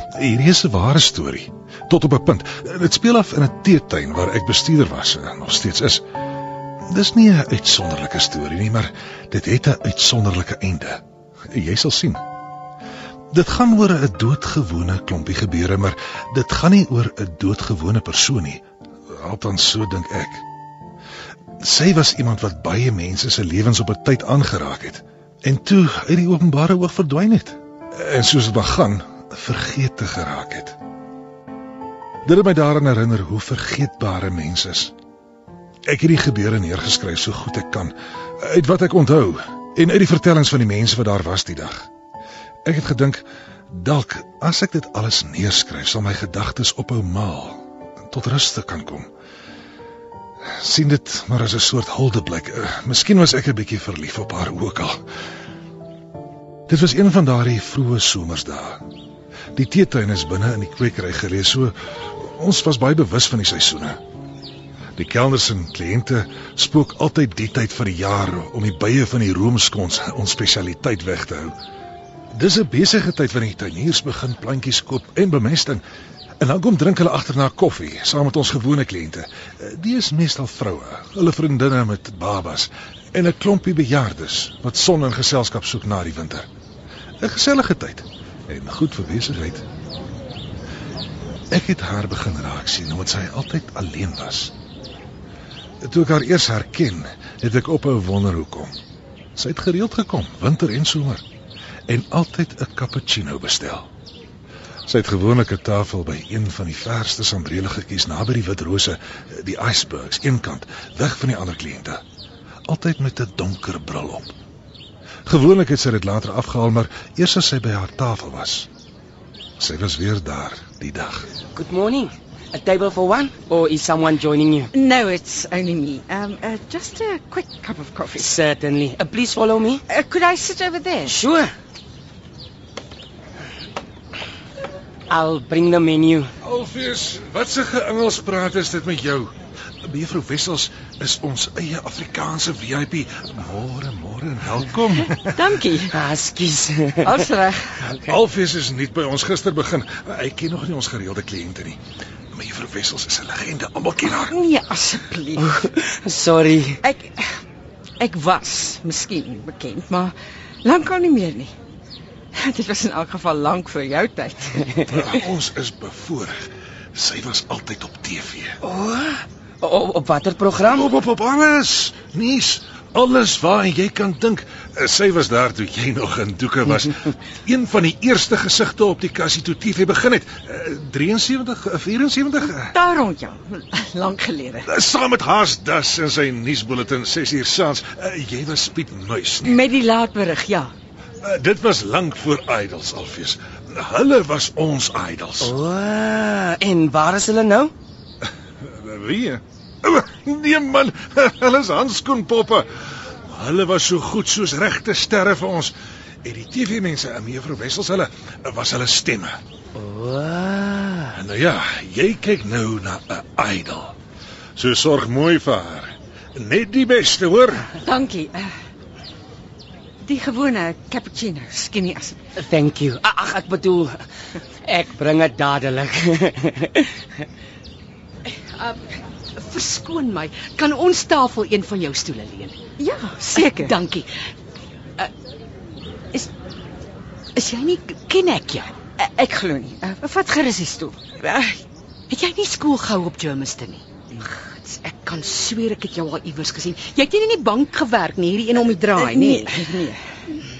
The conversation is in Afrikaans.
Hierdie is 'n ware storie tot op 'n punt. Dit speel af in 'n teetuin waar ek bestuurder was en nog steeds is. Dis nie 'n uitsonderlike storie nie, maar dit het 'n uitsonderlike einde. Jy sal sien. Dit gaan oor 'n doodgewone klompie gebeure, maar dit gaan nie oor 'n doodgewone persoon nie. Althans so dink ek. Sy was iemand wat baie mense se lewens op 'n tyd aangeraak het en toe uit die openbare oog verdwyn het. En soos dit begin, vergeet te geraak het. Dit het my daaraan herinner hoe vergeetbare mense is. Ek het die gebeure neergeskryf so goed ek kan uit wat ek onthou en uit die vertellings van die mense wat daar was die dag. Ek het gedink dalk as ek dit alles neerskryf sal my gedagtes ophou maal tot rus te kan kom. Sien dit maar as 'n soort huldeblyk. Uh, miskien was ek 'n bietjie verlief op haar ook al. Dit was een van daardie vroeë somersdae. Die teetuin is binne in die kwekery geleë, so ons was baie bewus van die seisoene. Die kelners en kliënte spook altyd die tyd van die jaar om die bye van die roomskons ons spesialiteit weg te hou. Dis 'n besige tyd wanneer die tuiniers begin plantjies koop en bemesting. En dan kom drink hulle agterna koffie saam met ons gewone kliënte. Die is meestal vroue, hulle vriendinne met babas en 'n klompie bejaardes wat son en geselskap soek na die winter. 'n Gesellige tyd en goed vir besigheid. Ek het haar begin raak sien omdat sy altyd alleen was. Toe ek haar eers herken, het ek ophou wonder hoekom. Sy het gereeld gekom, winter en somer, en altyd 'n cappuccino bestel. Sy het gewoonlik 'n tafel by een van die verste sambrele gekies naby die wit rose, die icebergs, eenkant, weg van die ander kliënte. Altyd met 'n donker bril op. Gewoonlik het sy dit later afgehaal, maar eers as sy by haar tafel was. Sy was weer daar die dag. Good morning. A table for one, or is someone joining you? No, it's only me. Um, uh, just a quick cup of coffee. Certainly. Uh, please follow me. Uh, could I sit over there? Sure. I'll bring the menu. Alfees, wat se geengels praat is dit met jou? Mevrou Wessels is ons eie Afrikaanse VIP. Môre, môre en welkom. Dankie. Ah, skus. Alles reg. okay. Alfees is nie by ons gister begin. Hy ken nog nie ons gereelde kliënte nie. Mevrou Wessels is 'n legende. Almal ken haar. Nee, asseblief. Sorry. Ek ek was miskien bekend, maar lankal nie meer nie. Dit was in elk geval lank vir jou tyd. ons is bevoorreg. Sy was altyd op TV. O, op, op watter program? Op op op alles. Nuus, alles waaraan jy kan dink. Sy was daar toe jy nog in doeke was. Een van die eerste gesigte op die kassie toe TV begin het. Eh, 73 eh, 74 Daar rond jou, lank gelede. saam met Haas Das in sy nuusbulletin 6 uur saans. Jy was Piet Muis nie. Met die laatberig, ja. Uh, dit was lank voor Idols alfees. Hulle was ons idols. O, en waar is hulle nou? Wie? Nee man, hulle is handskoenpoppe. Hulle was so goed soos regte sterre vir ons. En die TV-mense, en mevrou Wessels hulle was hulle stemme. O, En nou ja, jy kyk nou na 'n idol. So sorg mooi vir haar. Net die beste, hoor. Dankie. Uh, die gewone cappuccino, skinny asseblief. thank you. Ag, ek bedoel ek bring dit dadelik. Uh, verskoon my, kan ons tafel een van jou stoele leen? Ja, seker. Dankie. Uh, is is jy nie ken ek jou? Uh, ek glo nie. Uh, vat gerus die stoel. Uh, het jy nie skool gehou op Germiston nie? Gits, Ek kan sweer ek het jou al iewers gesien. Jy het nie in die bank gewerk nie, hierdie een om die draai, nee, nie. nee.